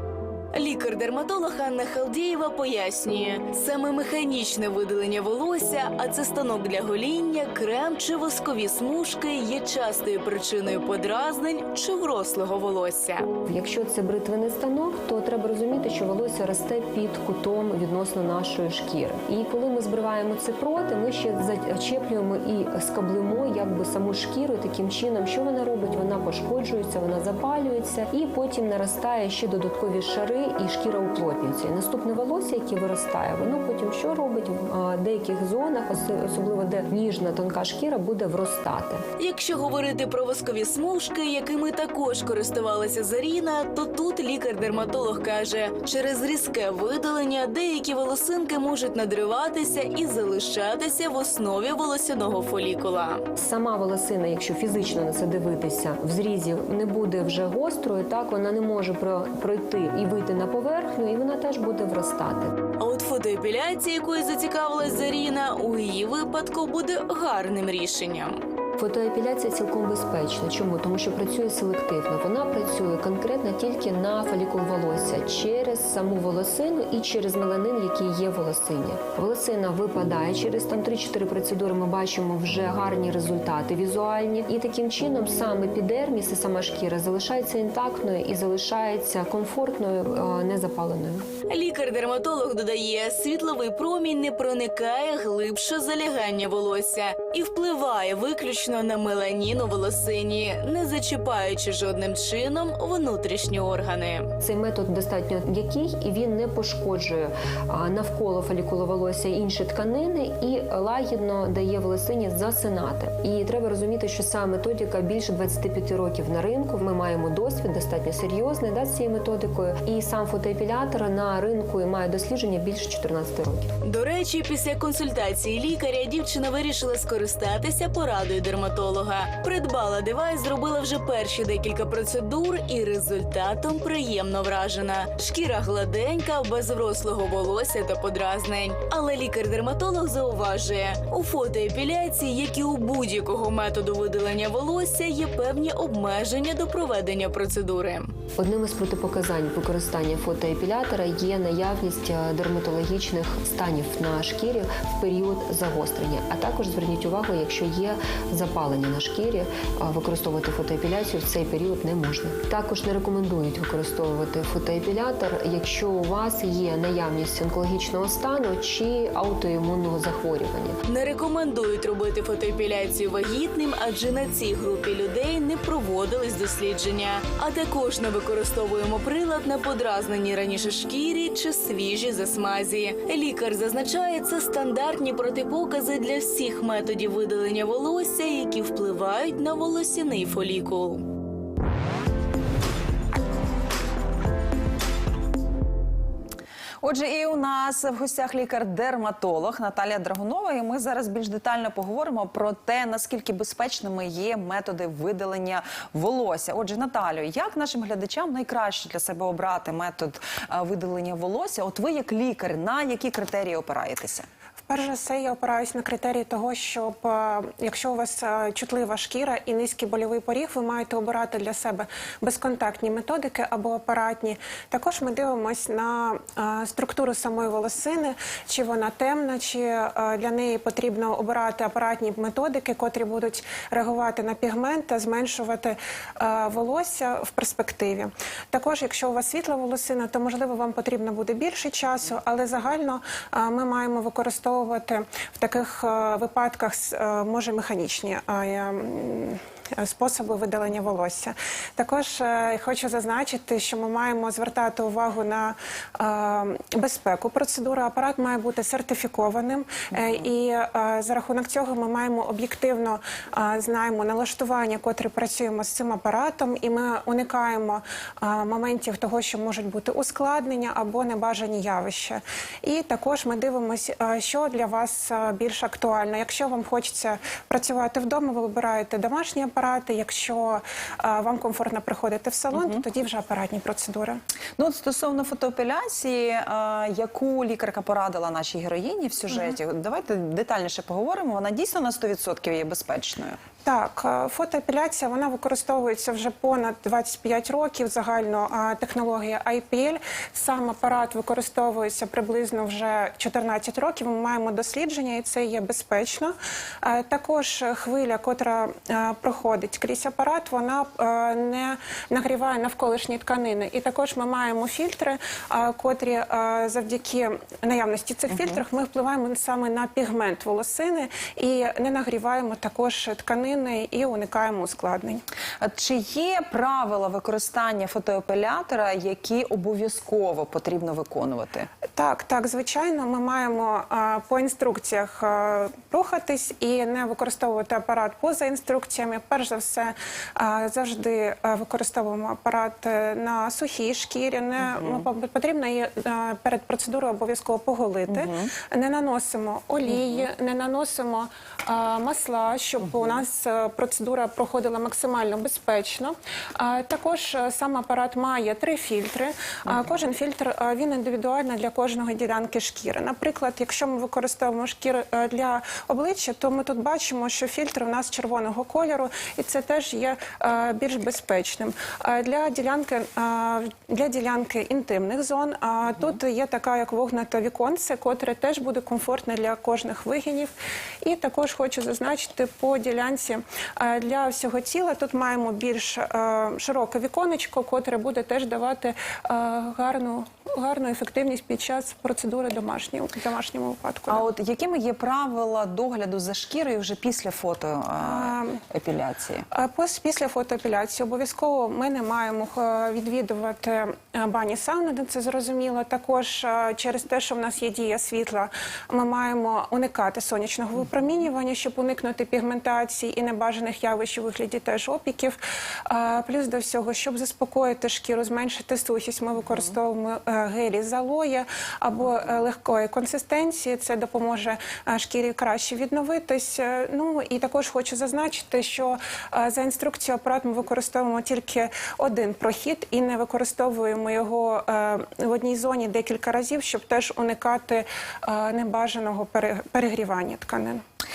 Лікар-дерматолог Анна Халдієва пояснює, саме механічне видалення волосся, а це станок для гоління, крем чи воскові смужки є частою причиною подразнень чи врослого волосся. Якщо це бритвений станок, то треба розуміти, що волосся росте під кутом відносно нашої шкіри. І коли ми збриваємо це проти, ми ще зачеплюємо і скаблимо якби саму шкіру таким чином, що вона робить? Вона пошкоджується, вона запалюється, і потім наростає ще додаткові шари, і шкіра уплотнюється. І наступне волосся, яке виростає, воно потім що робить в деяких зонах, особливо де ніжна тонка шкіра, буде вростати. Якщо говорити про воскові смужки, якими також користувалася Заріна, то тут лікар-дерматолог каже, через різке видалення деякі волосинки можуть надриватися і залишатися в основі волосяного фолікула. Сама волосина, якщо фізично на це дивитися, в зрізі не буде вже гострою, так вона не може про- пройти і вийти на поверхню, і вона теж буде вростати. А от фотоепіляція, якою зацікавилась Заріна, у її випадку буде гарним рішенням. Фотоепіляція цілком безпечна. Чому? Тому що працює селективно. Вона працює конкретно тільки на фолікул волосся через саму волосину і через меланин, який є в волосині. Волосина випадає через там 3-4 процедури. Ми бачимо вже гарні результати візуальні, і таким чином сам епідерміс і сама шкіра залишається інтактною і залишається комфортною, е, незапаленою. Лікар-дерматолог додає, світловий промінь не проникає глибше залягання волосся і впливає виключно на меланін у волосині, не зачіпаючи жодним чином внутрішні органи. Цей метод достатньо м'який і він не пошкоджує навколо фолікулу волосся інші тканини і лагідно дає волосині засинати. І треба розуміти, що ця методика більше 25 років на ринку. Ми маємо досвід достатньо серйозний да, з цією методикою. І сам фотоепілятор на ринку має дослідження більше 14 років. До речі, після консультації лікаря дівчина вирішила скористатися порадою дерматолога. Придбала девайс, зробила вже перші декілька процедур, і результатом приємно вражена. Шкіра гладенька, без врослого волосся та подразнень. Але лікар-дерматолог зауважує, у фотоепіляції, як і у будь-якого методу видалення волосся, є певні обмеження до проведення процедури. Одним із протипоказань використання фотоепілятора є наявність е, дерматологічних станів на шкірі в період загострення. А також зверніть увагу, якщо є запалення на шкірі, використовувати фотоепіляцію в цей період не можна. Також не рекомендують використовувати фотоепілятор, якщо у вас є наявність онкологічного стану чи аутоімунного захворювання. Не рекомендують робити фотоепіляцію вагітним, адже на цій групі людей не проводились дослідження. А також не використовуємо прилад на подразненій раніше шкірі чи свіжі засмазі. Лікар зазначає, це стандартні протипокази для всіх методів видалення волосся, які впливають на волосяний фолікул. Отже, і у нас в гостях лікар-дерматолог Наталія Драгунова. І ми зараз більш детально поговоримо про те, наскільки безпечними є методи видалення волосся. Отже, Наталю, як нашим глядачам найкраще для себе обрати метод видалення волосся? От ви, як лікар, на які критерії опираєтеся? Перш за все, я опираюсь на критерії того, щоб е, якщо у вас е, чутлива шкіра і низький больовий поріг, ви маєте обирати для себе безконтактні методики або апаратні. Також ми дивимося на е, структуру самої волосини, чи вона темна, чи для неї потрібно обирати апаратні методики, котрі будуть реагувати на пігмент та зменшувати волосся в перспективі. Також, якщо у вас світла волосина, то можливо вам потрібно буде більше часу, але загально ми маємо використовувати в таких е, випадках е, може механічні способи видалення волосся. Також е, хочу зазначити, що ми маємо звертати увагу на е, безпеку процедури. Апарат має бути сертифікованим, е, і е, за рахунок цього ми маємо об'єктивно е, знаємо налаштування, котрі працюємо з цим апаратом, і ми уникаємо е, моментів того, що можуть бути ускладнення або небажані явища. І також ми дивимося, е, що для вас е, більш актуально. Якщо вам хочеться працювати вдома, ви вибираєте домашні апарати. Якщо е, вам комфортно приходити в салон, то тоді вже апаратні процедури. Ну, от стосовно фотоепіляції, яку лікарка порадила нашій героїні в сюжеті, давайте детальніше поговоримо. Вона дійсно на 100% є безпечною. Так, е, фотоепіляція вона використовується вже понад 25 років. Загально технологія IPL. Сам апарат використовується приблизно вже 14 років. Ми маємо дослідження, і це є безпечно. Е, Також хвиля, котра е, проходить крізь апарат, вона не нагріває навколишні тканини. І також ми маємо фільтри, котрі завдяки наявності цих фільтрів ми впливаємо саме на пігмент волосини і не нагріваємо також тканини і уникаємо ускладнень. А Чи є правила використання фотоепілятора, які обов'язково потрібно виконувати? Так, так, звичайно, ми маємо по інструкціях рухатись і не використовувати апарат поза інструкціями. Перш за все, завжди використовуємо апарат е, на сухій шкірі. Не по- потрібно її перед процедурою обов'язково поголити. Не наносимо олії, не наносимо масла, щоб у нас е, процедура проходила максимально безпечно. Також е, сам апарат має три фільтри. Кожен фільтр а, він індивідуально для кожної ділянки шкіри. Наприклад, якщо ми використовуємо шкіру е, для обличчя, то ми тут бачимо, що фільтр у нас червоного кольору, і це теж є е, більш безпечним. Для ділянки е, для ділянки інтимних зон тут є така як вогнуте віконце, котре теж буде комфортне для кожних вигинів. І також хочу зазначити по ділянці е, для всього тіла. Тут маємо більш е, широке віконечко, котре буде теж давати е, гарну, гарну ефективність під час процедури домашньої в домашньому випадку. А от якими є правила догляду за шкірою вже після фотоепіляції? А Після фотоепіляції обов'язково ми не маємо е, відвідувати е, бані сауни, це зрозуміло. Також е, через те, що в нас є дія світла, ми маємо уникати сонячного випромінювання, щоб уникнути пігментації і небажаних явищ у вигляді теж опіків. Е, Плюс до всього, щоб заспокоїти шкіру, зменшити сухість, ми використовуємо е, гелі з алоє або е, легкої консистенції. Це допоможе е, шкірі краще відновитись. Е, Ну і також хочу зазначити, що за інструкцією апарат ми використовуємо тільки один прохід і не використовуємо його в одній зоні декілька разів, щоб теж уникати небажаного пере- перегрівання тканин.